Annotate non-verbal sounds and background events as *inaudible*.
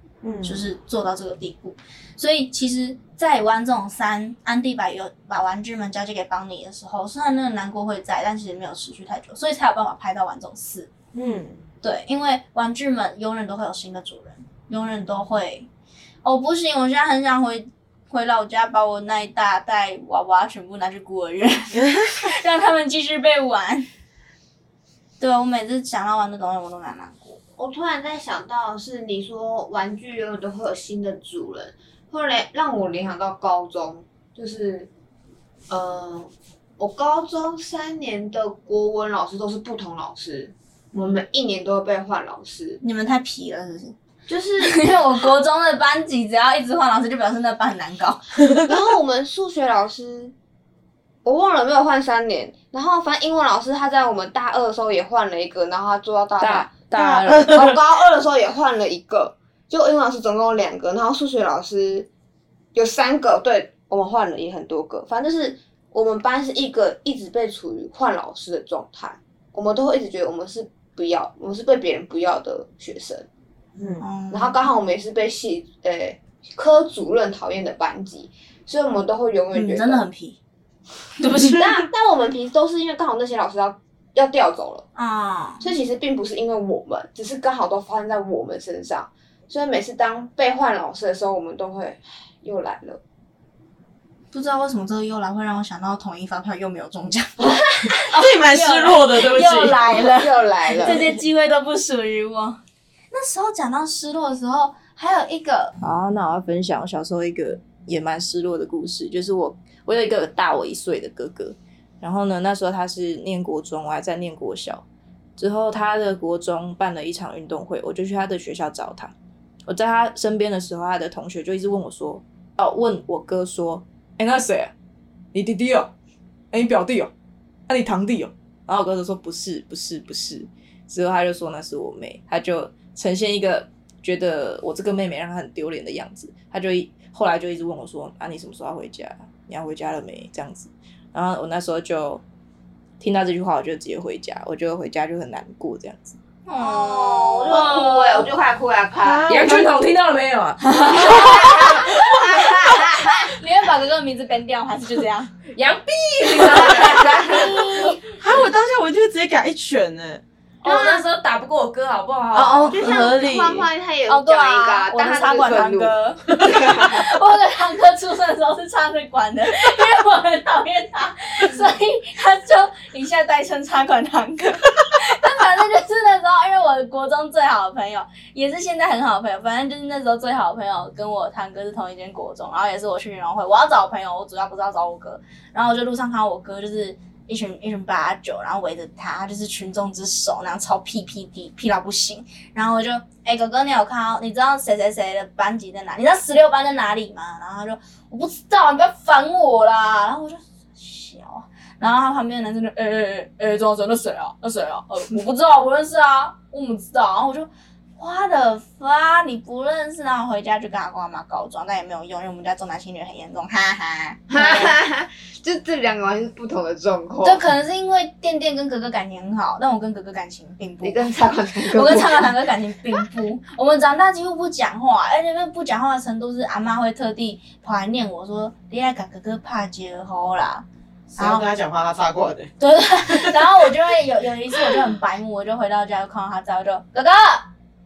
嗯，就是做到这个地步。所以其实，在玩这种三安迪把有把玩具们交接给邦尼的时候，虽然那个难过会在，但其实没有持续太久，所以才有办法拍到玩这种四。嗯，对，因为玩具们永远都会有新的主人，永远都会。哦，不行，我现在很想回回老家，把我那一大袋娃娃全部拿去孤 *laughs* 儿院，让他们继续被玩。对，我每次想到玩的东西，我都蛮难过。我突然在想到，是你说玩具永远都会有新的主人，后来让我联想到高中，就是，呃，我高中三年的国文老师都是不同老师，我们每一年都会被换老师，你们太皮了，是不是？就 *laughs* 是因为我国中的班级只要一直换老师，就表示那班很难搞。 *laughs* 然后我们数学老师，我忘了有没有换三年。然后反正英文老师他在我们大二的时候也换了一个，然后他做到大大大大二我高二的时候也换了一个。就英文老师总共有两个，然后数学老师有三个，对我们换了也很多个。反正就是我们班是一个一直被处于换老师的状态，我们都会一直觉得我们是不要，我们是被别人不要的学生。嗯，嗯哦然后刚好我们也是被系呃科主任讨厌的班级，所以我们都会永嗯远你觉得、嗯真的很皮， *laughs* 对不 *laughs* 起。但但我们平时都是因为刚好那些老师要要调走了，啊、所以其实并不是因为我们，只是刚好都发生在我们身上。所以每次当被换老师的时候，我们都会唉又来了。不知道为什么这个又来会让我想到统一发票又没有中 *laughs* 奖，哦嗯这也蛮失落的，对不起。来又来了，这些机会都不属于我。那时候讲到失落的时候，还有一个好，那我要分享我小时候一个也蛮失落的故事，就是我我有一个大我一岁的哥哥，然后呢，那时候他是念国中，我还在念国小。之后他的国中办了一场运动会，我就去他的学校找他。我在他身边的时候，他的同学就一直问我说：“哦，问我哥说，哎、那谁、啊？你弟弟哦、哎、你表弟哦、那、你堂弟哦、然后我哥就说：“不是，不是，不是。”之后他就说那是我妹，他就呈现一个觉得我这个妹妹让她很丢脸的样子，他就一后来就一直问我说：“啊，你什么时候要回家？你要回家了没？”这样子，然后我那时候就听到这句话，我就直接回家，我就回家就很难过这样子。哦，我就哭哎、我就快哭啊啪！哦杨俊彤听到了没有 *laughs* 啊？你会把哥哥的名字编掉，还是就这 *laughs* 样？杨碧，啊还啊有我当下我就直接给他一拳呢、哦我那时啊候打不过我哥，好不好？哦就合理像。欢欢他也哦有，对讲一个、啊，我但的他插只是管堂愤怒。 *laughs* 哥，我的堂哥出生的时候是插着管的，因为我很讨厌他，所以他就一下代称插管堂 *laughs* 哥。但反正就是那时候，因为我国中最好的朋友，也是现在很好的朋友，反正就是那时候最好的朋友跟我堂哥是同一间国中，然后也是我去运动会，我要找朋友，我主要不是要找我哥，然后我就路上看到我哥就是。一群一群八九，然后围着他，他就是群众之首，然后超屁屁的屁到不行。然后我就，哎、哥哥，你有看到？你知道谁谁谁的班级在哪？你知道十六班在哪里吗？然后他就，我不知道，你不要烦我啦。然后我就，小啊。然后他旁边的男生就，哎哎哎哎，庄老师，那谁啊？那谁啊？呃，我不知道，我不认识啊，我不知道。然后我就，我的发，你不认识？然后回家就跟他跟我妈告状，但也没有用，因为我们家重男轻女很严重，哈哈。哈哈哈，就这两个完全是不同的状况。就可能是因为店店跟哥哥感情很好，但我跟哥哥感情并不好。你跟蔡康我永，跟唱歌堂哥感情并不，我们长大几乎不讲话，而且那不讲话的程度是阿妈会特地跑来念我说：“你爱跟哥哥怕结婚啦。 *laughs* 谁要跟他讲话，他发过的。”对，然后我就会有有一次我就很白目，我就回到家就看到他在，我就哥哥，